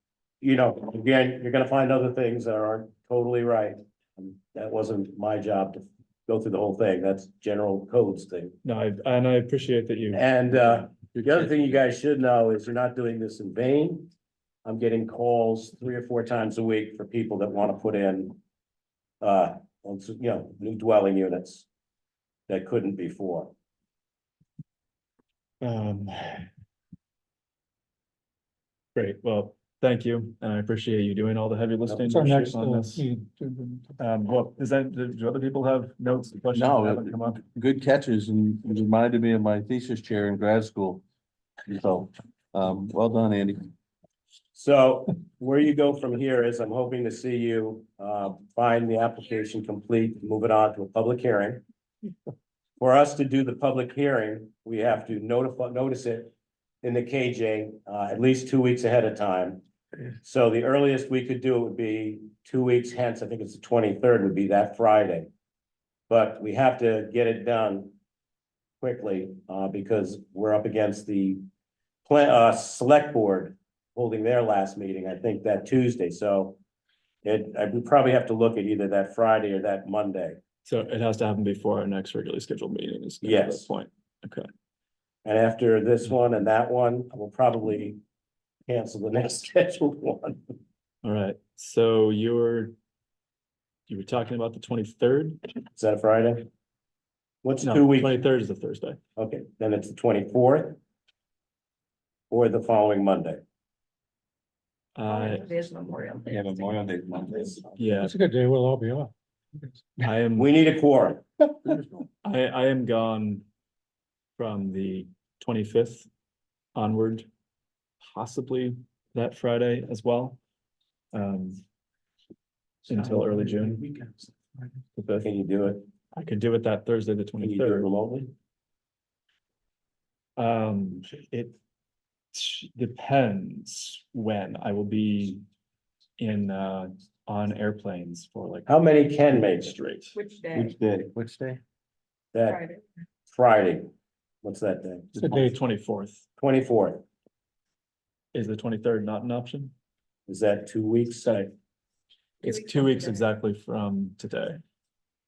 You know, again, you're gonna find other things that aren't totally right. And That wasn't my job to go through the whole thing, that's general codes thing. No, I- and I appreciate that you. And uh, the other thing you guys should know is you're not doing this in vain. I'm getting calls three or four times a week for people that want to put in. Uh, you know, new dwelling units. That couldn't before. Um. Great, well, thank you, and I appreciate you doing all the heavy lifting It's our next, on uh, this. meeting. All Um, well, is that, do do other people have notes, questions? that No, haven't come up? good catches and it reminded me of my thesis chair in grad school. So, um, well done, Andy. So where you go from here is I'm hoping to see you uh, find the application complete, move it on to a public hearing. For us to do the public hearing, we have to notify, notice it in the KJ uh, at least two weeks ahead of time. So the earliest we could do it would be two weeks hence, I think it's the twenty-third would be that Friday. But we have to get it done quickly uh, because we're up against the plan, uh, select board holding their last meeting, I think that Tuesday, so. It, I would probably have to look at either that Friday or that Monday, So it has to happen before our next regularly scheduled meeting is. kind of the Yes. Point, okay, and after this one and that one, I will probably. Cancel the next scheduled one, all right, so you're. You were talking about the twenty-third? is that a Friday? What's two No, weeks, twenty-third is a Thursday. okay, then it's the twenty-fourth. Or the following Monday, Uh, There's Memorial Day. Day yeah, It's a good day, we'll all be off. I am. we need a quorum, I, I am gone from the twenty-fifth onward, possibly that Friday as well. Um, until early June. the fifth. can you do it, I could do it that Thursday, the can you do it twenty-third. remotely? Um, it depends when I will be in, uh, on airplanes for like How many can make it? straight. Which day? Which day? Which day? that Friday. Friday, what's that day, It's The a day, twenty-fourth, twenty-fourth, is the twenty-third not an option? is that two weeks, I- It's weeks two from weeks today. exactly from today.